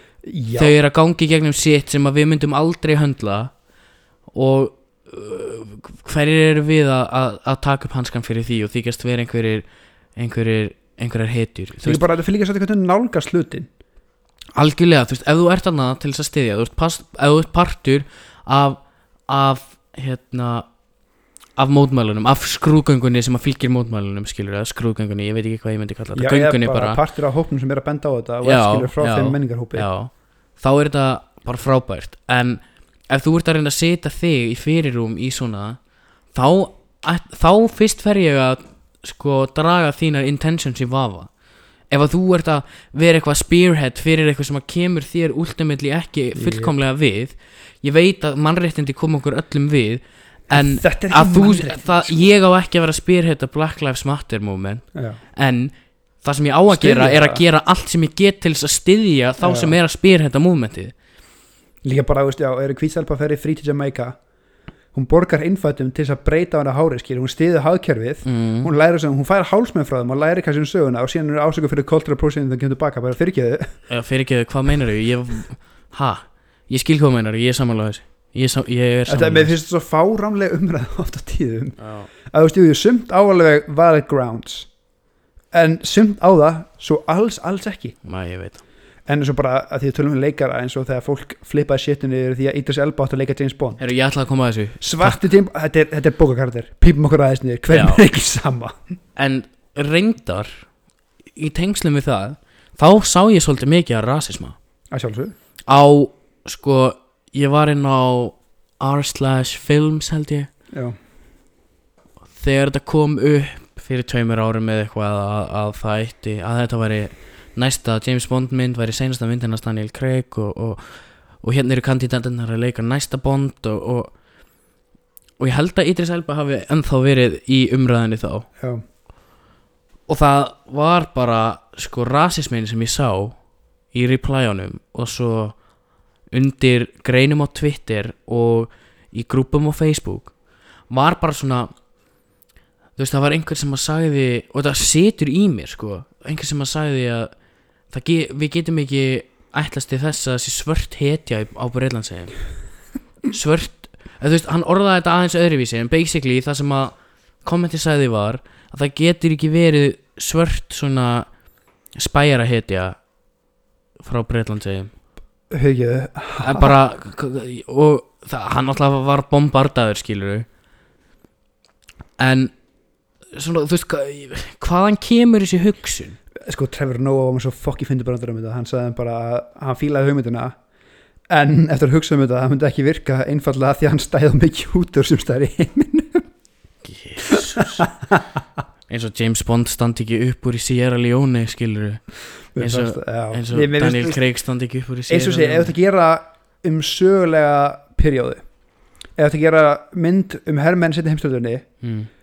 Já, þau eru að gangi gegnum sitt sem að við myndum aldrei höndla og uh, hverjir eru við að, að, að taka upp hanskan fyrir því og þykjast vera einhverjir einhverjir, einhverjar hetjur þú það er veist, bara að það fylgja svolítið hvernig nálgast hlutin algjörlega, þú veist, ef þú ert annað til þess að styðja, þú ert, past, ef þú ert partur af, af hérna af mótmælunum, af skrúgöngunni sem að fylgir mótmælunum, skilur það, skrúgöngunni ég veit ekki hvað ég myndi kalla Já, þetta, ég er göngunni bara, partur af hópnum sem er að benda á þetta og Já, efskilur frá já, þeim menningarhópi Já, þá er þetta bara frábært En ef þú ert að reyna að setja þig í fyrirrúm í svona Þá, ætt- þá fyrst fer ég að sko draga þínar intentions í vafa Ef að þú ert að vera eitthvað spearhead fyrir eitthvað sem að kemur þér ultimately ekki fullkomlega við Ég veit að mannréttindi kom okkur öllum við En Þetta er að ekki þú, mannréttindi, það, sko. ég á ekki að vera spearhead að Black Lives Matter moment Já, en það sem ég á að Styðja gera er að það. gera allt sem ég get til þess að styðja þá Já. sem er að spyr þetta movementið líka bara, veist, já, eru kvítselpa að ferja frí til Jamaica hún borgar innfættum til þess að breyta hana hári skil, hún stiði hagkerfið mm. hún læri sem, hún fær hálsmenn frá þeim og læri kannski um söguna og síðan er ásöku fyrir cultural appropriation þegar kemur tilbaka, bara fyrirgeðu fyrir ekki, hvað meinar ég? ég ha, ég skil hvað meinar ég er samanlega þessu ég, sam, ég er Þetta er, mér samanlega finnst þetta svo fáramlega umræða oft á tíðum þessu að þú veist, jú, jú, sumt áalega valid grounds en sumt á það svo alls, alls ekki Mæ, ég veit það. en eins og bara að því að tölum við leikara eins og þegar fólk flippaði shitinu yfir því að Idris Elba átt að leika James Bond Heru, ég ætla að koma að þessu svarti James, þetta er, þetta er bókakarðir pípum okkur aðeins niður, Já. hvernig er ekki sama en reyndar í tengslum við það þá sá ég svolítið mikið að rasisma að sjálfsög, á, sko, ég var inn á r slash films held ég já, þegar þetta kom upp fyrir tveimur árum eða eitthvað að, að það eitti að þetta væri næsta James Bond mynd væri seinasta myndin hans Daniel Craig og, og, og hérna eru kandidatinnar að leika næsta Bond og, og, og ég held að Idris Elba hafi ennþá verið í umræðinni þá já, og það var bara sko rasismin sem ég sá í replyunum og svo undir greinum á Twitter og í grúpum á Facebook var bara svona þú veist það var einhver sem að sagði og það situr í mér sko einhver sem að sagði að það ge, við getum ekki ætlast til þess að þessi svört hetja í- á Breitlandsegin svört eða þú veist hann orðaði þetta aðeins öðruvísi en basically það sem að kommenti sagði var að það getur ekki verið svört svona spæjara hetja frá Breitlandsegin Hugið Það er bara og það, hann alltaf var bombardaður skilur en svona, þú veist hva- hvaðan kemur þessi hugsun Sko Trevor Noah var mér svo fokki fyndi bara um þetta Hann sagði hann bara að hann fílaði hugmyndina En eftir að hugsa um þetta Það myndi ekki virka einfallega því að hann stæði of mikið út úr sem stæði Jesus. eins og James Bond standi ekki upp úr í Sierra Leone skilur Eins og- eins og Daniel Craig standi ekki upp úr í eins Sierra og sé, ef þetta gera um sögulega perjóðu ef þetta gera mynd um herrmenn setja heimstöldunni mm.